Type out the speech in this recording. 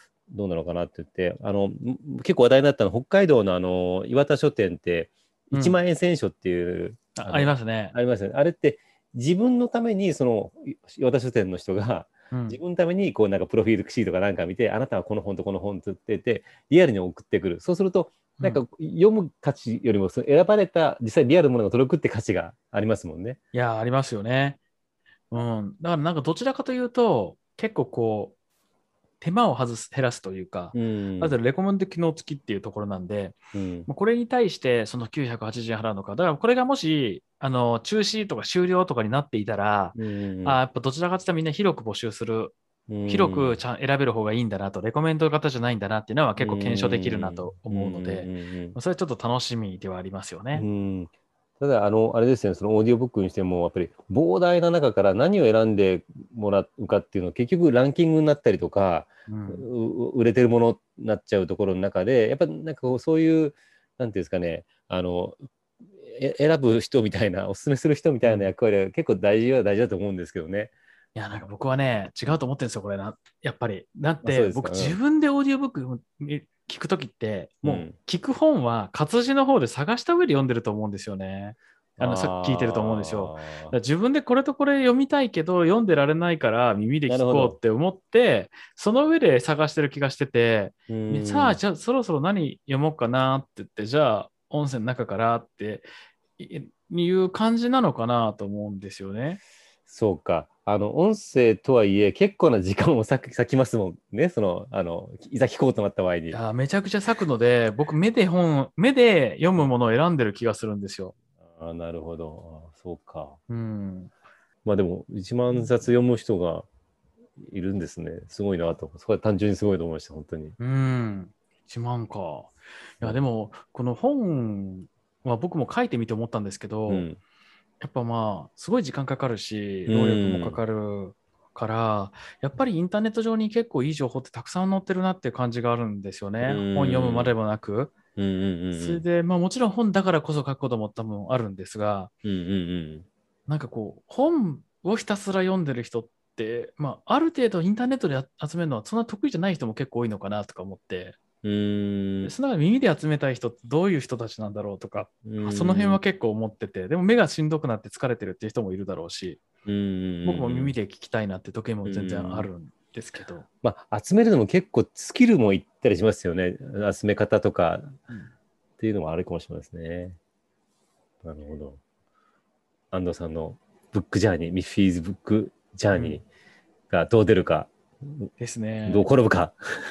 どうなのかなって言って、あの、ん結構話題になったのは、北海道のあの、岩田書店って、うん1万円選書っていう、あありますね。ありますよね。あれって、自分のために、その、岩田書店の人が、うん自分のために、こう、なんか、プロフィールシートかなんか見て、あなたはこの本とこの本とって言って、リアルに送ってくる。そうすると、なんか、読む価値よりも、その選ばれた、実際リアルのものが届くって価値がありますもんね。いや、ありますよね。うん。だからなんかどちらかというと、結構こう、手間を外す、減らすというか、うん。まずレコメンド機能付きっていうところなんで、うん。これに対してその980円払うのか、だからこれがもし、あの、中止とか終了とかになっていたら、うんあやっぱどちらかというとみんな広く募集する、広くちゃん選べる方がいいんだなと、レコメンド型じゃないんだなっていうのは結構検証できるなと思うので、それはちょっと楽しみではありますようね。んただ、あの、あれですね、そのオーディオブックにしても、やっぱり膨大な中から何を選んでもらうかっていうのは、結局ランキングになったりとか、うんう売れてるものになっちゃうところの中で、やっぱなんかこうそういう、なんていうんですかね、あの、え選ぶ人みたいな、おすすめする人みたいな役割は結構大事は大事だと思うんですけどね。いや、なんか僕はね、違うと思ってるんですよ、これな。やっぱり。だって、僕、自分でオーディオブック聞くときって、もううん聞く本は活字の方で探した上で読んでると思うんですよね。あのさっき聞いてると思うんですよ。自分でこれとこれ読みたいけど、読んでられないから耳で聞こうって思って、その上で探してる気がしてて、うんさあ、じゃあそろそろ何読もうかなって言って、じゃあ音声の中からっていいう感じなのかなと思うんですよね。そうか。あの、音声とはいえ、結構な時間を割きますもんね。その、あの、いざ聞こうとなった場合に。いやめちゃくちゃ割くので、僕、目で本、目で読むものを選んでる気がするんですよ。あーなるほど。あーそうか。うん。まあでも、1万冊読む人がいるんですね。すごいなと。そこは単純にすごいと思いました、本当に。うん。1万か。いや、でも、この本は僕も書いてみて思ったんですけど、うん。やっぱまあ、すごい時間かかるし、うん労力もかかるから、やっぱりインターネット上に結構いい情報ってたくさん載ってるなっていう感じがあるんですよね。うん本読むまでもなく。うんうんうん。それで、まあもちろん本だからこそ書くことも多分あるんですが、うんうんなんかこう、本をひたすら読んでる人って、まあ、ある程度インターネットで集めるのはそんな得意じゃない人も結構多いのかなとか思って、うん。うーんその中で耳で集めたい人ってどういう人たちなんだろうとか、うん。その辺は結構思ってて、でも目がしんどくなって疲れてるっていう人もいるだろうし、うん。僕も耳で。で聞きたいなって時計も全然あるんですけど、まあ、集めるのも結構スキルもいったりしますよね。集め方とかうんっていうのもあるかもしれないですね。なるほど。安藤さんのブックジャーニー、ミッフィーズブックジャーニーがどう出るか、ですね。どう転ぶか。